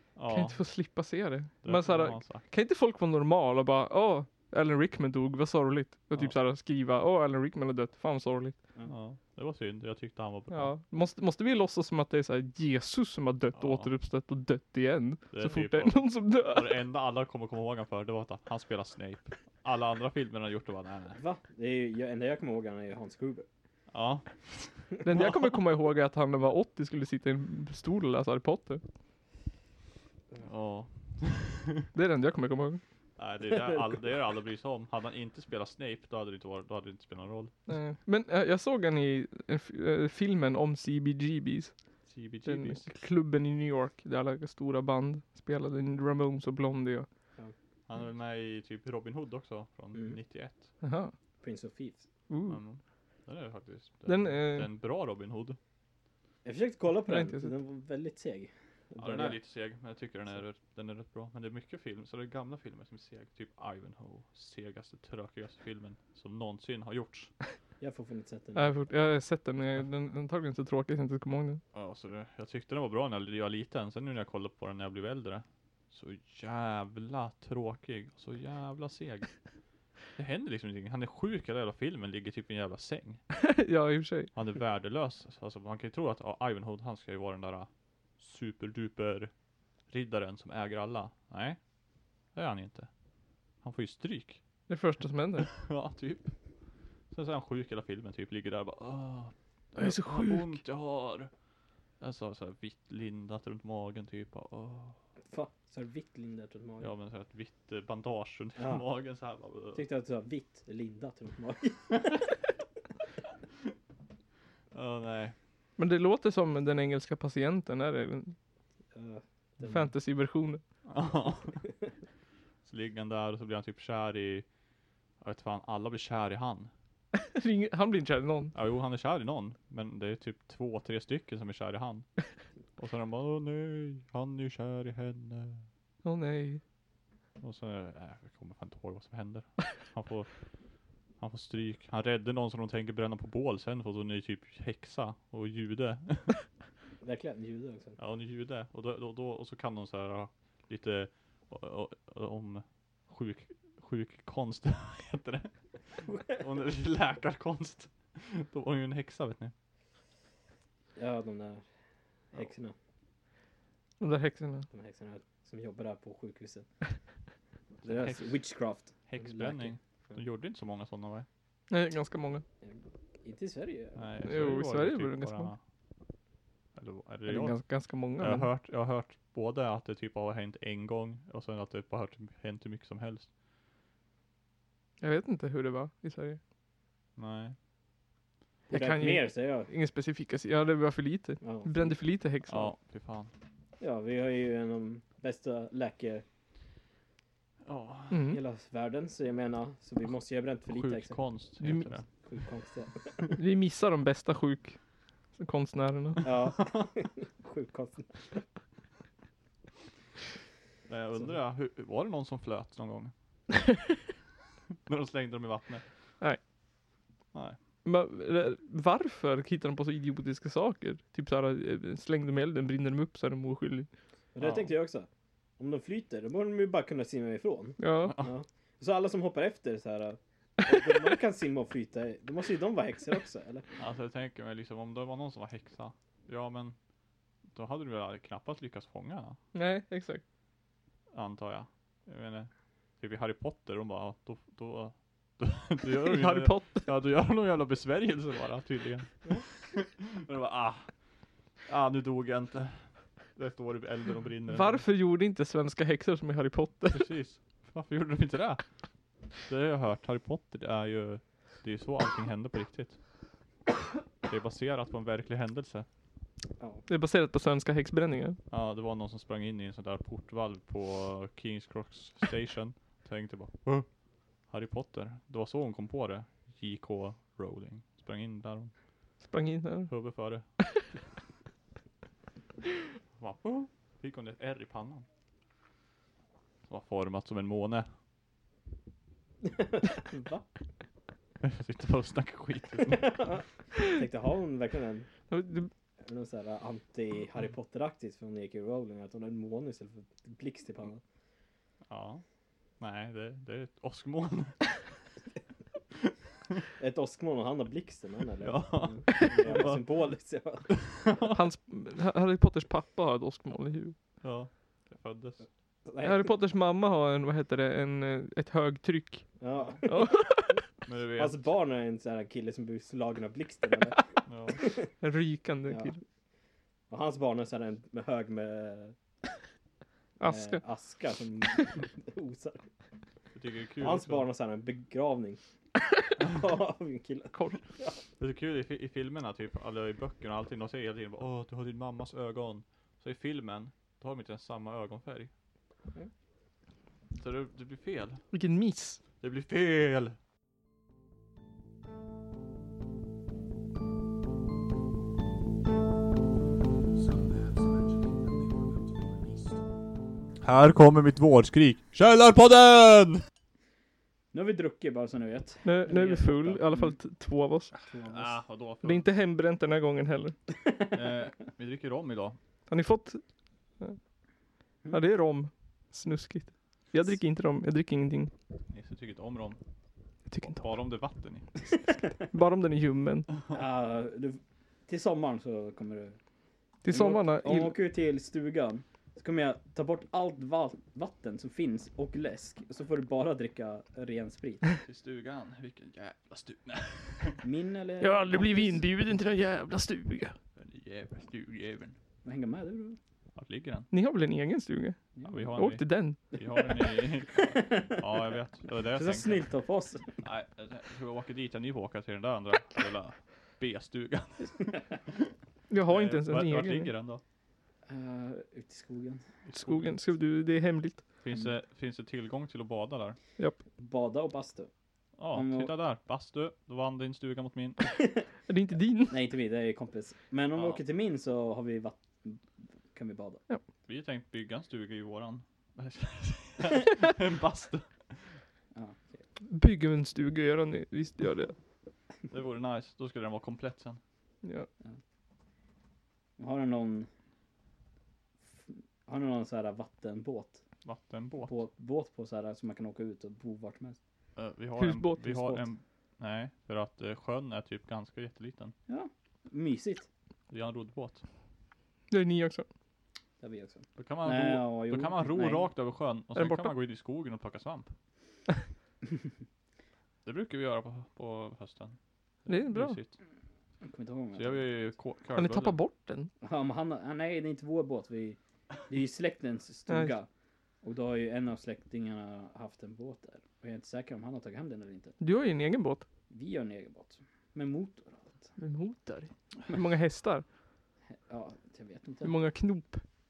Ja, inte få slippa se det. det Men så har här, han sagt. kan inte folk vara normala och bara, åh, Alan Rickman dog, vad sorgligt. Ja. Och typ så här skriva, åh, Alan Rickman har dött, fan vad sorgligt. Ja, det var synd. Jag tyckte han var bra. Ja, måste, måste vi låtsas som att det är så här Jesus som har dött och Ja. återuppstått och dött igen? Det är så typ fort det av- är någon som Och dör. det enda alla kommer komma ihåg han för, det var att han spelar Snape. Alla andra filmer han har gjort, det var nej, nej. Va? Det är ju, jag- enda jag kommer ihåg han är ju Hans Gruber. Ja, Det enda jag kommer komma ihåg är att han när han var 80 skulle sitta i en stol och läsa Harry Potter. ja. Det är den jag kommer komma ihåg. Nej, det är det alla, det är det alla bryr sig om. Hade han inte spelat Snape, då hade det inte, varit, då hade det inte spelat någon roll. Eh, Men eh, jag såg den i eh, f- eh, filmen om CBGBs. Den CBGBs. klubben i New York där alla stora band spelade. Ramones och Blondie och... Han är väl med i typ Robin Hood också, från Mm. 91. Aha. Prince of Thieves. Uh. Mm. Den är faktiskt Den den, eh, är- den bra Robin Hood. Jag försökte kolla på Jag har den, inte sett. den var väldigt seg. Ja, den är lite seg, men jag tycker den är, rätt- den är rätt bra. Men det är mycket film, så det är gamla filmer som är seg. Typ Ivanhoe, segaste, tråkigaste filmen som någonsin har gjorts. Jag får fan inte sett den. Jag, har fort, jag har sett den, men jag- den den är antagligen så tråkig att jag inte kommer ihåg den. Ja, så det, jag tyckte den var bra när jag var liten, sen nu när jag kollade på den när jag blev äldre. Så jävla tråkig, så jävla seg. Det händer liksom ingenting. Han är sjuk i hela jävla filmen, ligger typ i en jävla säng. ja, i och för sig. Han är värdelös. Så Alltså, man kan ju tro att ja, Ivanhoe, han ska ju vara den där ah, superduper riddaren som äger alla. Nej, det är han inte. Han får ju stryk. Det första som händer. Ja, typ. Sen så är han sjuk hela filmen, typ ligger där och bara Åh, Jag är så vad sjuk." ont jag har. Alltså så här vitt lindat runt magen typ. bara, Åh. Fan, så har du vitt lindat runt magen? Ja men så här ett vitt eh, bandage runt Ja. magen så här. Bara, "Åh." Typ. Tyckte att du sa vitt lindat runt magen. Ja, nej. Men det låter som den engelska patienten, är det? Den Ja, den- Fantasyversionen. Ja. så ligger han där och så blir han typ kär i, jag vet fan, alla blir kär i han. Ring- Han blir inte kär i någon. Ja, jo han är kär i någon, men det är typ två, tre stycken som är kär i han. Och sen är han bara, åh nej, han är ju kär i henne. Åh nej. Och så, nej, jag kommer fan inte ihåg vad som händer. Han får, han får stryk. Han räddar någon som de tänker bränna på bål sen för att hon är typ häxa och jude. Verkligen, jude också. Ja hon är jude. Och, då, då, då, och så kan hon så här ja, lite o- o- om sjuk, sjukkonst, heter det. Hon är lite läkarkonst. Då var hon ju en häxa vet ni. Ja, de där häxorna. De där häxorna. De här häxorna som jobbar där på sjukhuset. Det där Häx- är witchcraft. Häxbränning. De gjorde inte så många sådana va? Nej, ganska många. Inte i Sverige. Nej, Jo, var i det Sverige typ var det ganska bara- många. Eller, eller Eller jag ganska, ganska många. Jag har, men- hört, jag har hört både att det typ har hänt en gång och sen att det bara har typ hänt hur mycket som helst. Jag vet inte hur det var i Sverige. Nej. Jag Det är kan ju- mer säger jag. Ingen specifika. si- Ja, det var för lite. Ja. Vi brände för lite häxor. Ja, fy fan. ja, vi har ju en av de bästa läkare Ja. i Mm. hela världen. Så jag menar, så vi måste ju ha bränt för lite häxor. Sjukkonst Du- heter det. Sjukkonst. ja. Vi missar de bästa sjukkonstnärerna. Ja. Sjukkonst. Men jag undrar, hur, var det någon som flöt någon gång? När de slängde dem i vattnet? Nej. Nej. Men, eh, varför hittar de på så idiotiska saker? Typ såhär, eh, släng dem i elden, brinner de upp så är de oskyldiga. Och det Ja. tänkte jag också. Om de flyter, då borde de ju bara kunna simma ifrån. Ja, Ja. Så alla som hoppar efter så här. och De kan simma och flyta. Då måste ju de vara häxor också, eller? Alltså jag tänker mig liksom om det var någon som var häxa. Ja men. Då hade du väl knappast lyckats fånga henne. nej exakt. Antar jag. Jag menar. Typ i Harry Potter. De bara. ja, Då. då, då, då, då gör de I ju- Harry Potter. Ja, du gör någon jävla besvärjelse bara tydligen. Men det var ah, ah, nu dog jag inte. Det står i elden och brinner. Varför gjorde inte svenska häxor som i Harry Potter? Precis. Varför gjorde de inte det? Det har jag hört. Harry Potter det är ju, det är ju så allting händer på riktigt. Det är baserat på en verklig händelse. Ja. Det är baserat på svenska häxbränningar. Ja, det var någon som sprang in i en sån där portvalv på Kings Cross Station. Tänkte bara, "Hå? Harry Potter. Det var så hon kom på det. J.K. Rowling. Sprang in där hon Sprang in här. Huvud före. Va? Fick hon ett R i pannan? Som var format som en måne. Va? Jag sitter bara och snackar skit. Tänkte, har hon verkligen en Du- är det någon sån här anti-Harry Potter-aktigt från J.K. Rowling? Att hon har en måne istället för blixt i pannan? Ja. Nej, det, det är ett åskmoln. Ett åskmoln och han har blixten, han eller? Ja. Mm. Det är jävla Symboliskt, ja. Hans, Harry Potters pappa har ett åskmoln i huvudet. Ja. Det föddes. Nej. Harry Potters mamma har en, vad heter det, en, eh, ett högtryck. Ja. Ja. Men du vet. Hans barn är en sån här kille som blir slagen av blixten, eller? ja. En rykande Ja. kille. Och hans barn är sån här en med hög med Aska. Eh, aska som osar. Jag tycker det är kul. Hans också. barn har så här en begravning. Av en kille. Korv. Det är så kul i, fi- i filmerna typ, eller i böckerna och allting, de säger hela tiden bara, Åh, du har din mammas ögon. Så i filmen, då har de inte ens samma ögonfärg. Mm. Så det, det blir fel. Vilken miss. Det blir fel! Här kommer mitt vårdskrik. Källarpodden! Nu har vi druckit bara så ni vet. Nu, nu är vi full, i alla fall t- två av oss. Två av Ah, oss. vadå? Det är inte hembränt den här gången heller. eh, vi dricker rom idag. Har ni fått? Ja, det är rom. Snuskigt. Jag dricker inte rom, jag dricker ingenting. Nisse tycker inte om rom. Jag tycker inte om. Bara om det är vatten i. Bara om den är ljummen. Ah, du, till sommaren så kommer du. Till sommaren, har Om jag ill- åker ut till stugan. Så kommer jag ta bort allt val- vatten som finns och läsk. Och så får du bara dricka ren sprit. Till stugan. Vilken jävla stuga. Min eller? jag har aldrig blivit inbjuden till den jävla stugan. Den jävla stugjäveln. Men Hänga med du då. Vart ligger den? Ni har väl en egen stuga? Ja, vi har Åk den i... till den. Vi har den i... Ja, jag vet. Det var det jag Det är så tänkte. snällt av oss. Nej, jag tror jag åker dit. Jag ni får åka till den där andra lilla B-stugan. Jag har inte ens Eh, Vart- en Vart egen. ligger den då? Uh, ut i skogen. Skogen. Ska du, det är hemligt. Finns det, Mm. finns det tillgång till att bada där? Japp. Bada och bastu. Ja, Om- titta där. Bastu. Då vann din stuga mot min. Det är inte din. Nej inte vi, det är kompis. Men om vi Ja. åker till min så har vi vatten. Kan vi bada. Vi har tänkt bygga en stuga i våran. en bastu. Ja, okej. Bygg en stuga, gör ni. Visst gör det. Det vore nice. Då skulle den vara komplett sen. Ja. Har du någon Har du någon så här vattenbåt? Vattenbåt. Båt, båt på så här som man kan åka ut och bo vart som helst? Eh, vi har Husbåt, en, vi har husbåt. en, nej, för att eh, sjön är typ ganska jätteliten. Mysigt. Vi har en roddbåt. Det är ni också. Det har vi också. Då kan man Nej, ro, ja, då jo. kan man ro Nej. rakt över sjön och sen den kan borta? man gå in i skogen och plocka svamp. det brukar vi göra på, på hösten. Det är bra. Mysigt. Jag kommer inte ihåg Så gör vad vi ko- Har ni tappat curlbullar. bort den? ja, men han, han, Nej det är inte vår båt. Vi, det är ju släktens stuga. Och då har ju en av släktingarna haft en båt där. Och jag är inte säker om han har tagit hem den eller inte. Du har ju en egen båt. Vi har en egen båt. Med motor och allt. Med motor. Hur många hästar? Ja, jag vet inte. Hur många knop?